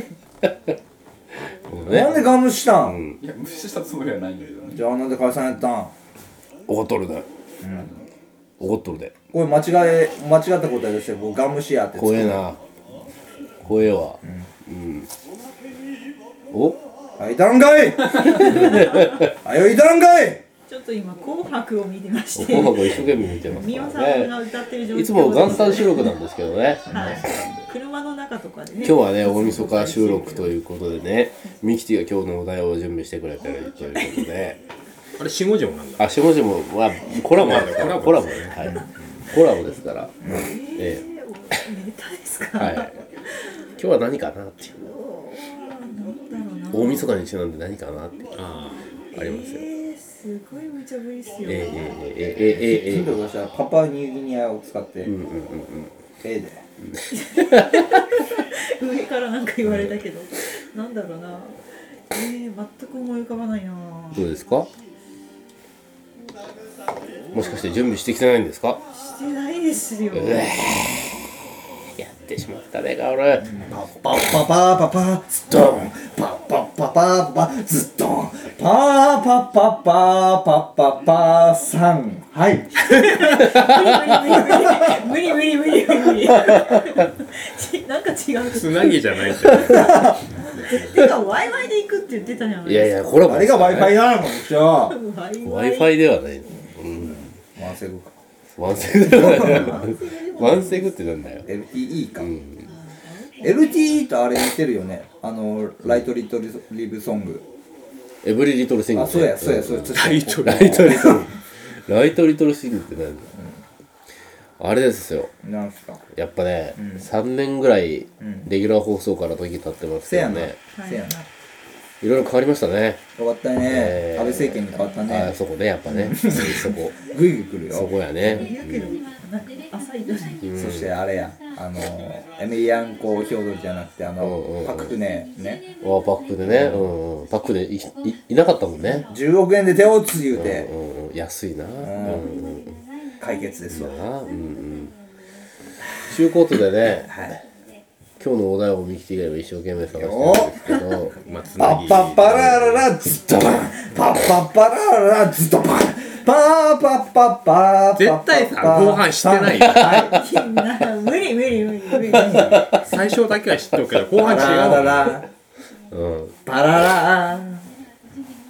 らねなんねでガムシしたん、いや無視したつもりはないんだけどねじゃあなんで解散やったん怒っとるで怒っとるでこれ間違え間違った答えとして僕ガムシやって怖えな怖えわうんおあいたんかいあよいたんかいちょっと今紅白を見てまして紅白を一生懸命見てます美か桜らさんがね歌ってる状況いつも元旦収録なんですけどねはい車の中とかでね今日はね大晦日収録ということでねミキティが今日のお題を準備してくれてるということであれ四五条なんだあしもじもはコラボですからコラボねはいコラボですからええーネタですか、えはい今日は何かなっていうなんだろうな大晦日にちなんで何かなってあありますよえー、すごい無茶ぶりっすよ、ええええええええヒンええトとしてはパパニューギニアを使って、うんうんうんうんええで上からなんか言われたけどなんだろうなえー、全く思い浮かばないなどうですかもしかして準備してきてないんですかしてないですよ、やってしまったねガオルパッパパーパパーズドンパッパッパパーパーズドンパーパッパパーパッパパーさんはい無理無理無理無理無理無理無理なんか違うあつなぎじゃないじゃんてかワイワイで行くって言ってたじゃないいやいですやコラボあでれすかがら Wi-Fi なのじゃあかワイ w i f i ではないの回せるかワンセグではないワンセグってなんだよ LTE か、LTE とあれ似てるよねあのライトリトリブソングエブリリトルシングあそうやそうやそうやタイトルライトリトルライトリトルシングって何だあれですよなんすかやっぱね3年ぐらいレギュラー放送から時経ってますせけやどな、ねせやないろいろ変わりましたね変わったね、えー安倍政権に変わったあねそこねやっぱねそこぐいぐい来るよそこやねだけどなんか浅いじゃないそしてあれや、あのエミリアンコ・ヒョードルじゃなくて、あうんうんうのん、パククネね、あパックでね、うんうん、パックでいいいなかったもんね。 10億円で手をつゆうて、うんうん、安いな、うんうん、解決ですわなうんうんということでねはい今日のお題をミキティが一生懸命探してるんですけどまあ、つパなぎッパッパラララズッとパンパッパッパラララズッとパンパーパッパッパーパッパッパー絶対さ後半して ないよはいな無理無理無理無理最初だけは知っとくけど後パ半違ララうもんラうんパララー